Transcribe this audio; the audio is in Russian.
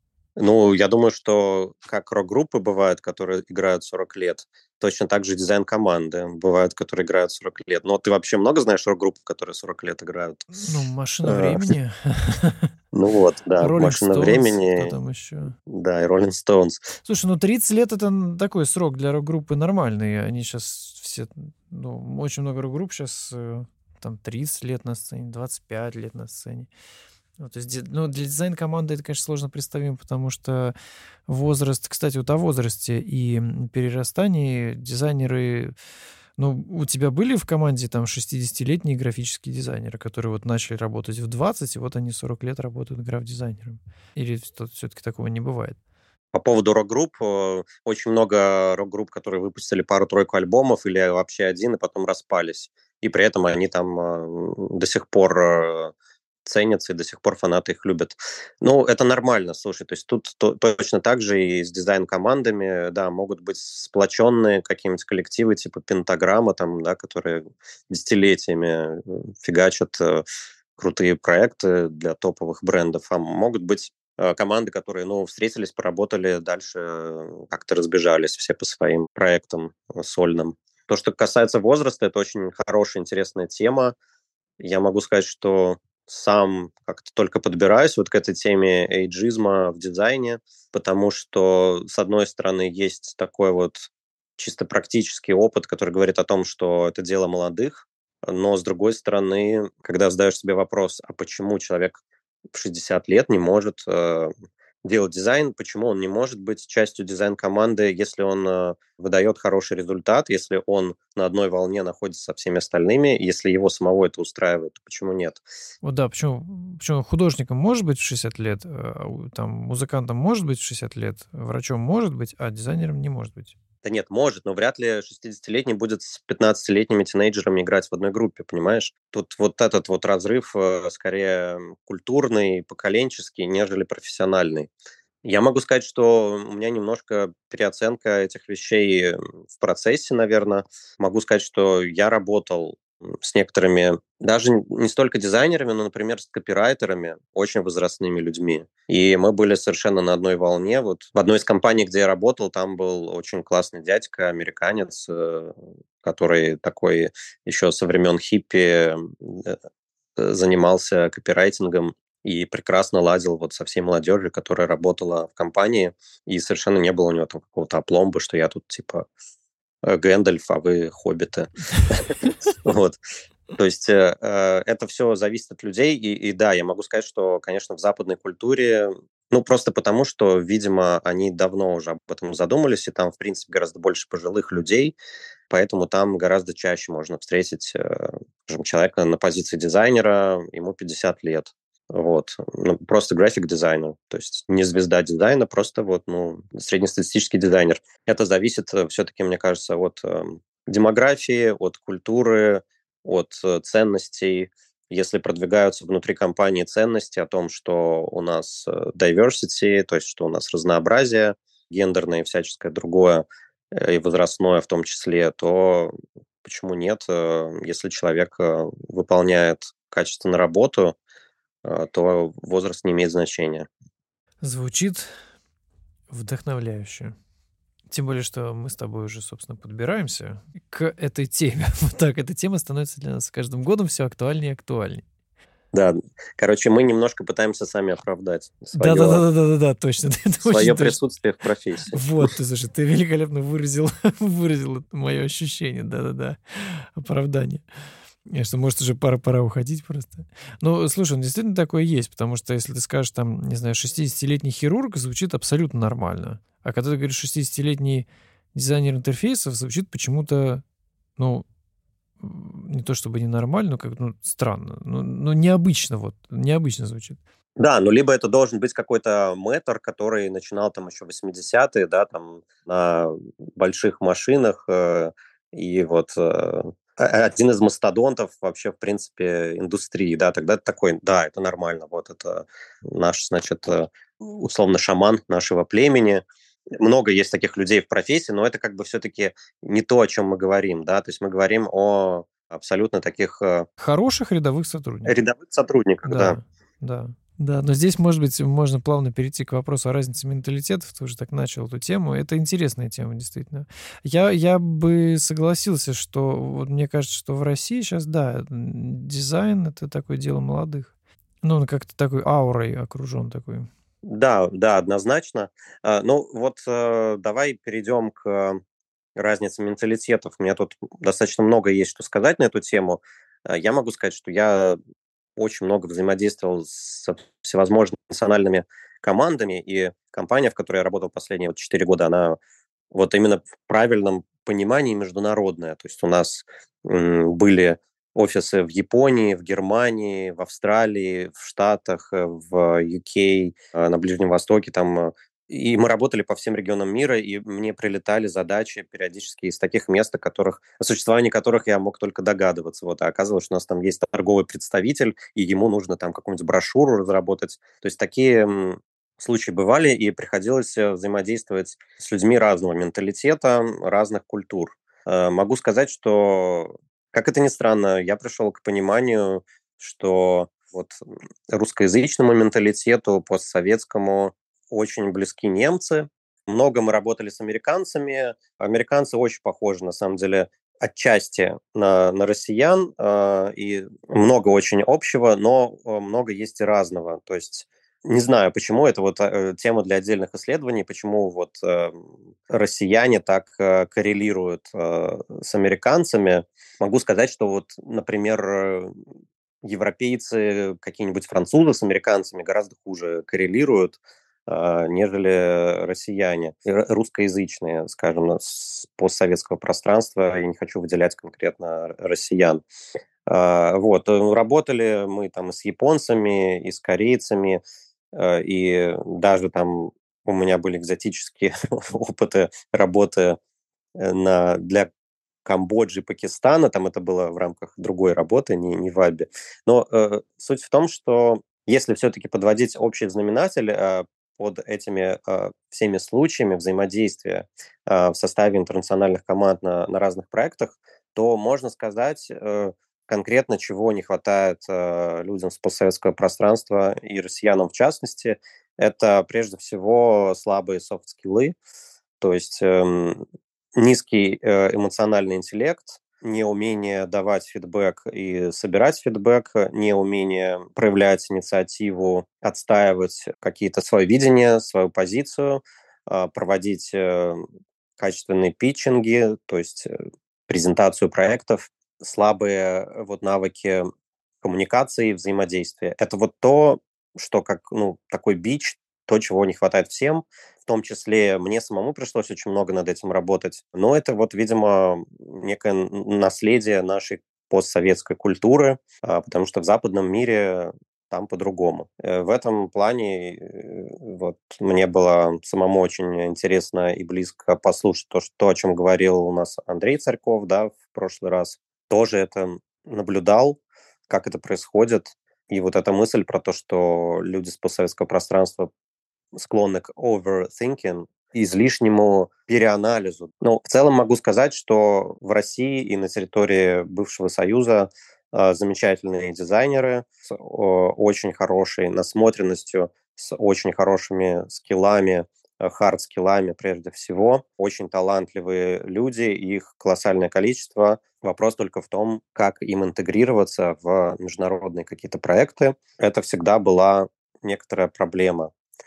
Ну, я думаю, что как рок-группы бывают, которые играют 40 лет, точно так же дизайн-команды бывают, которые играют 40 лет. Но ты вообще много знаешь рок-групп, которые 40 лет играют? Ну, «Машина э, времени». Ну вот, да, Rolling «Машина Stones, времени». Кто там еще? Да, и Rolling Stones. Слушай, ну 30 лет это такой срок для рок-группы нормальный. Они сейчас все, ну, очень много рок-групп сейчас э, там 30 лет на сцене, 25 лет на сцене. Ну, то есть, ну, для дизайн-команды это, конечно, сложно представим, потому что возраст, кстати, вот о возрасте и перерастании дизайнеры ну, у тебя были в команде там 60-летние графические дизайнеры, которые вот начали работать в 20, и вот они 40 лет работают граф-дизайнером? Или все-таки такого не бывает? По поводу рок-групп, э, очень много рок-групп, которые выпустили пару-тройку альбомов или вообще один, и потом распались. И при этом они там э, до сих пор э, ценятся, и до сих пор фанаты их любят. Ну, это нормально, слушай, то есть тут то, точно так же и с дизайн-командами, да, могут быть сплоченные какие-нибудь коллективы типа Пентаграмма, там, да, которые десятилетиями э, фигачат э, крутые проекты для топовых брендов, а могут быть э, команды, которые, ну, встретились, поработали, дальше э, как-то разбежались все по своим проектам сольным. То, что касается возраста, это очень хорошая, интересная тема. Я могу сказать, что сам как-то только подбираюсь вот к этой теме эйджизма в дизайне, потому что, с одной стороны, есть такой вот чисто практический опыт, который говорит о том, что это дело молодых, но, с другой стороны, когда задаешь себе вопрос, а почему человек в 60 лет не может э, делать дизайн, почему он не может быть частью дизайн-команды, если он э, выдает хороший результат, если он на одной волне находится со всеми остальными, если его самого это устраивает, почему нет? Вот да, почему, почему художником может быть в 60 лет, э, там, музыкантом может быть в 60 лет, врачом может быть, а дизайнером не может быть. Да нет, может, но вряд ли 60-летний будет с 15-летними тинейджерами играть в одной группе, понимаешь? Тут вот этот вот разрыв э, скорее культурный, поколенческий, нежели профессиональный. Я могу сказать, что у меня немножко переоценка этих вещей в процессе, наверное. Могу сказать, что я работал с некоторыми, даже не столько дизайнерами, но, например, с копирайтерами, очень возрастными людьми. И мы были совершенно на одной волне. Вот в одной из компаний, где я работал, там был очень классный дядька, американец, э, который такой еще со времен хиппи э, занимался копирайтингом и прекрасно ладил вот со всей молодежью, которая работала в компании, и совершенно не было у него там какого-то опломба, что я тут типа э, Гэндальф, а вы хоббиты. Вот. То есть э, э, это все зависит от людей, и, и да, я могу сказать, что, конечно, в западной культуре, ну, просто потому, что, видимо, они давно уже об этом задумались, и там, в принципе, гораздо больше пожилых людей, поэтому там гораздо чаще можно встретить э, скажем, человека на позиции дизайнера, ему 50 лет. Вот. Ну, просто график дизайнер. То есть не звезда дизайна, просто вот, ну, среднестатистический дизайнер. Это зависит э, все-таки, мне кажется, от э, демографии, от культуры, от э, ценностей. Если продвигаются внутри компании ценности о том, что у нас э, diversity, то есть что у нас разнообразие гендерное и всяческое другое, и возрастное в том числе, то почему нет, если человек выполняет качественно работу, то возраст не имеет значения. Звучит вдохновляюще. Тем более, что мы с тобой уже, собственно, подбираемся к этой теме. Вот так, эта тема становится для нас с каждым годом все актуальнее и актуальнее. Да, короче, мы немножко пытаемся сами оправдать свое, да, да, да, да, да, да, точно. свое присутствие в профессии. Вот, ты слушай, ты великолепно выразил, выразил мое ощущение, да, да, да, оправдание. Что, может, уже пора, пора уходить просто. Ну, слушай, действительно такое есть, потому что если ты скажешь, там, не знаю, 60-летний хирург, звучит абсолютно нормально. А когда ты говоришь 60-летний дизайнер интерфейсов, звучит почему-то, ну, не то чтобы ненормально, но как ну, странно. Ну, ну, необычно вот, необычно звучит. Да, ну либо это должен быть какой-то мэтр, который начинал там еще 80-е, да, там на больших машинах, э, и вот э, один из мастодонтов вообще, в принципе, индустрии, да, тогда такой, да, это нормально, вот это наш, значит, э, условно шаман нашего племени. Много есть таких людей в профессии, но это как бы все-таки не то, о чем мы говорим, да, то есть мы говорим о абсолютно таких... Э, Хороших рядовых сотрудниках. Рядовых сотрудниках, да. Да, да. Да, но здесь, может быть, можно плавно перейти к вопросу о разнице менталитетов. Ты уже так начал эту тему. Это интересная тема, действительно. Я, я бы согласился, что вот мне кажется, что в России сейчас, да, дизайн — это такое дело молодых. Ну, он как-то такой аурой окружен такой. Да, да, однозначно. А, ну, вот э, давай перейдем к разнице менталитетов. У меня тут достаточно много есть что сказать на эту тему. А, я могу сказать, что я очень много взаимодействовал с всевозможными национальными командами, и компания, в которой я работал последние вот 4 года, она вот именно в правильном понимании международная. То есть у нас были офисы в Японии, в Германии, в Австралии, в Штатах, э, в UK, э, на Ближнем Востоке, там э, и мы работали по всем регионам мира, и мне прилетали задачи периодически из таких мест, о, которых, о существовании которых я мог только догадываться. Вот, а оказывалось, что у нас там есть торговый представитель, и ему нужно там какую-нибудь брошюру разработать. То есть такие случаи бывали, и приходилось э, взаимодействовать с людьми разного менталитета, разных культур. Э, могу сказать, что, как это ни странно, я пришел к пониманию, что вот русскоязычному менталитету, постсоветскому, очень близки немцы. Много мы работали с американцами. Американцы очень похожи, на самом деле, отчасти на, на россиян, э, и много очень общего, но а, много есть и разного. То есть не знаю, почему это вот э, тема для отдельных исследований, почему вот э, россияне так э, коррелируют э, с американцами. Могу сказать, что вот, например, э, европейцы, какие-нибудь французы с американцами гораздо хуже коррелируют. А, нежели россияне, русскоязычные, скажем, с постсоветского пространства. Я не хочу выделять конкретно россиян. А, вот, э, работали мы там с японцами, и с корейцами, э, и даже там у меня были экзотические опыты работы э, на, для Камбоджи, Пакистана, там это было в рамках другой работы, не, не в АБе. Но э, суть в том, что если все-таки подводить общий знаменатель, э, под этими э, всеми случаями взаимодействия э, в составе интернациональных команд на, на разных проектах, то можно сказать, э, конкретно чего не хватает э, людям с постсоветского пространства и россиянам в частности, это прежде всего слабые софт-скиллы, то есть э, низкий э, эмоциональный интеллект, неумение давать фидбэк и собирать фидбэк, неумение проявлять инициативу, отстаивать какие-то свое видение, свою позицию, э, проводить э, качественные питчинги, то есть э, презентацию проектов, слабые э, вот навыки коммуникации и взаимодействия. Это вот то, что как ну, такой бич, то, чего не хватает всем. В том числе мне самому пришлось очень много над этим работать. Но это вот, видимо, некое наследие нашей постсоветской культуры, а, потому что в западном мире там по-другому. Э, в этом плане э, вот мне было самому очень интересно и близко послушать то, что, то, о чем говорил у нас Андрей Царьков да, в прошлый раз. Тоже это наблюдал, как это происходит. И вот эта мысль про то, что люди с постсоветского пространства склонны к overthinking, излишнему переанализу. Но в целом могу сказать, что в России и на территории бывшего Союза э, замечательные дизайнеры с очень хорошей насмотренностью, с очень хорошими скиллами, хард-скиллами прежде всего. Очень талантливые люди, их колоссальное количество. Вопрос только в том, как им интегрироваться в международные какие-то проекты. Это всегда была некоторая проблема.